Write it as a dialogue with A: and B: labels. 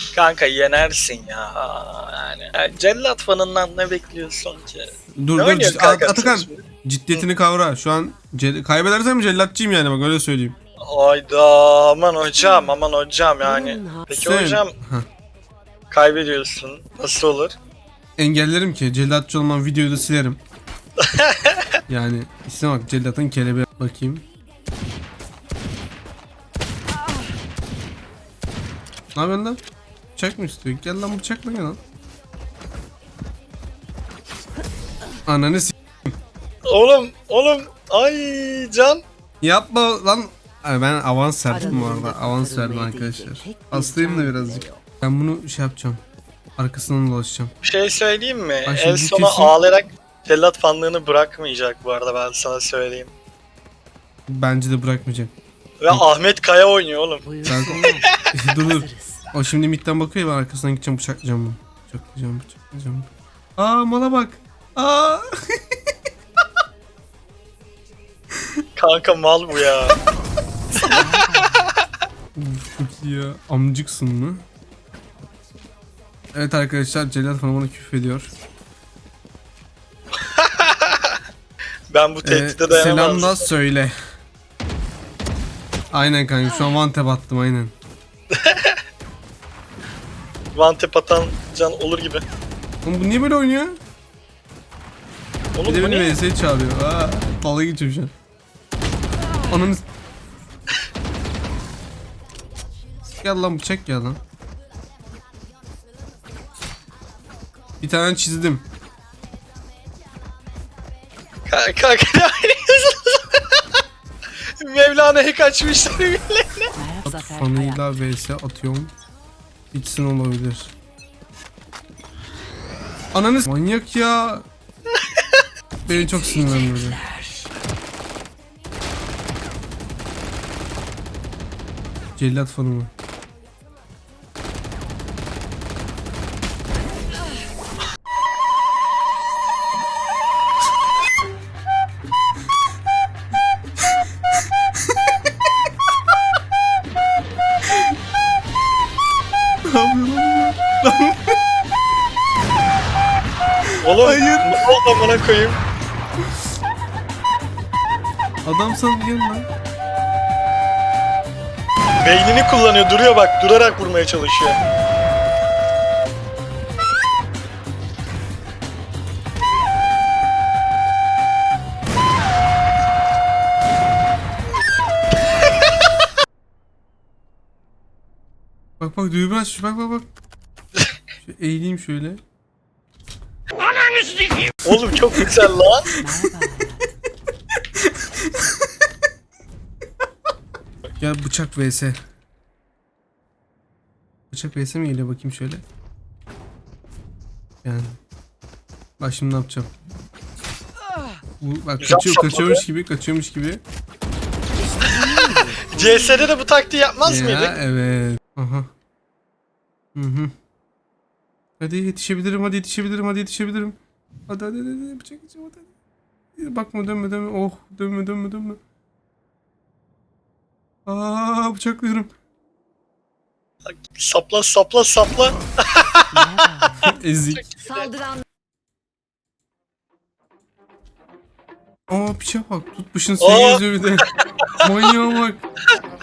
A: Kanka yenersin ya. Yani, cellat fanından ne bekliyorsun ki?
B: Dur
A: Ne
B: dur cid-
A: kanka
B: At- Atakan ciddiyetini kavra. Şu an cel- kaybedersem cellatçıyım yani bak öyle söyleyeyim.
A: Hayda aman hocam aman hocam yani. Peki
B: Sen-
A: hocam kaybediyorsun. Nasıl olur?
B: engellerim ki cellatçı olmam videoyu da silerim. yani isme bak cellatın kelebeği bakayım. Ne yapıyorsun lan? Bıçak mı istiyor? Gel lan bıçakla gel lan. Ananı s-
A: Oğlum oğlum ay can.
B: Yapma lan. Ay ben avans verdim bu arada. Avans verdim arkadaşlar. Hastayım da birazcık. Ben bunu şey yapacağım. Arkasından dolaşacağım.
A: Bir şey söyleyeyim mi?
B: Ay,
A: en
B: şimdi
A: sona
B: kesin-
A: ağlayarak cellat fanlığını bırakmayacak bu arada ben sana söyleyeyim.
B: Bence de bırakmayacak.
A: Ve Ahmet Kaya oynuyor oğlum.
C: Buyursunlar.
B: dur dur.
C: Hazırız.
B: O şimdi midden bakıyor ya ben arkasından gideceğim bıçaklayacağım bunu. Bıçaklayacağım bıçaklayacağım. Aa mala bak. Aa.
A: Kanka mal bu ya.
B: Uf, çok iyi ya. Amcıksın mı? Evet arkadaşlar Celal falan bana küfür ediyor.
A: Ben bu
B: Ee,
A: tehdide
B: selam
A: dayanamazdım.
B: da söyle. Aynen kanka şu an one tap attım aynen.
A: One tap atan can olur gibi.
B: Oğlum bu niye böyle oynuyor?
A: Oğlum
B: Bir de
A: bu
B: beni
A: ne?
B: VS çağırıyor. Aa, dalga geçiyorum şu an. Ananı s- Gel lan bıçak gel lan. Bir tane çizdim.
A: Kanka kanka ne? Mevlana hack açmışlar.
C: Zafer Kaya.
B: Fanıyla vs atıyorum. Bitsin olabilir. Ananı s- manyak ya. Beni çok sinirlendirdi. Cellat fanı mı?
A: Oğlum
B: Hayır.
A: ne oldu amına koyayım?
B: Adam gel lan.
A: Beynini kullanıyor duruyor bak durarak vurmaya çalışıyor.
B: Bak bak düğümü açmış bak bak bak. Şöyle eğileyim şöyle.
A: Oğlum çok güzel lan.
B: Gel bıçak vs. Bıçak vs mi geliyor bakayım şöyle. Yani. Bak şimdi ne yapacağım. Bu, bak
A: Güzel
B: kaçıyor, kaçıyormuş gibi kaçıyormuş gibi.
A: CS'de de bu taktiği yapmaz
B: ya
A: mıydık?
B: evet. Aha. Hı hı. Hadi yetişebilirim hadi yetişebilirim hadi yetişebilirim. Hadi hadi hadi, hadi bıçak geçeceğim hadi. hadi. Bakma dönme dönme oh dönme dönme dönme. Aa bıçaklıyorum.
A: Sapla sapla sapla.
B: Ezik.
C: Saldıran
B: Aa piçe bak tutmuşun suyu geziyor bir de. Manyağa bak.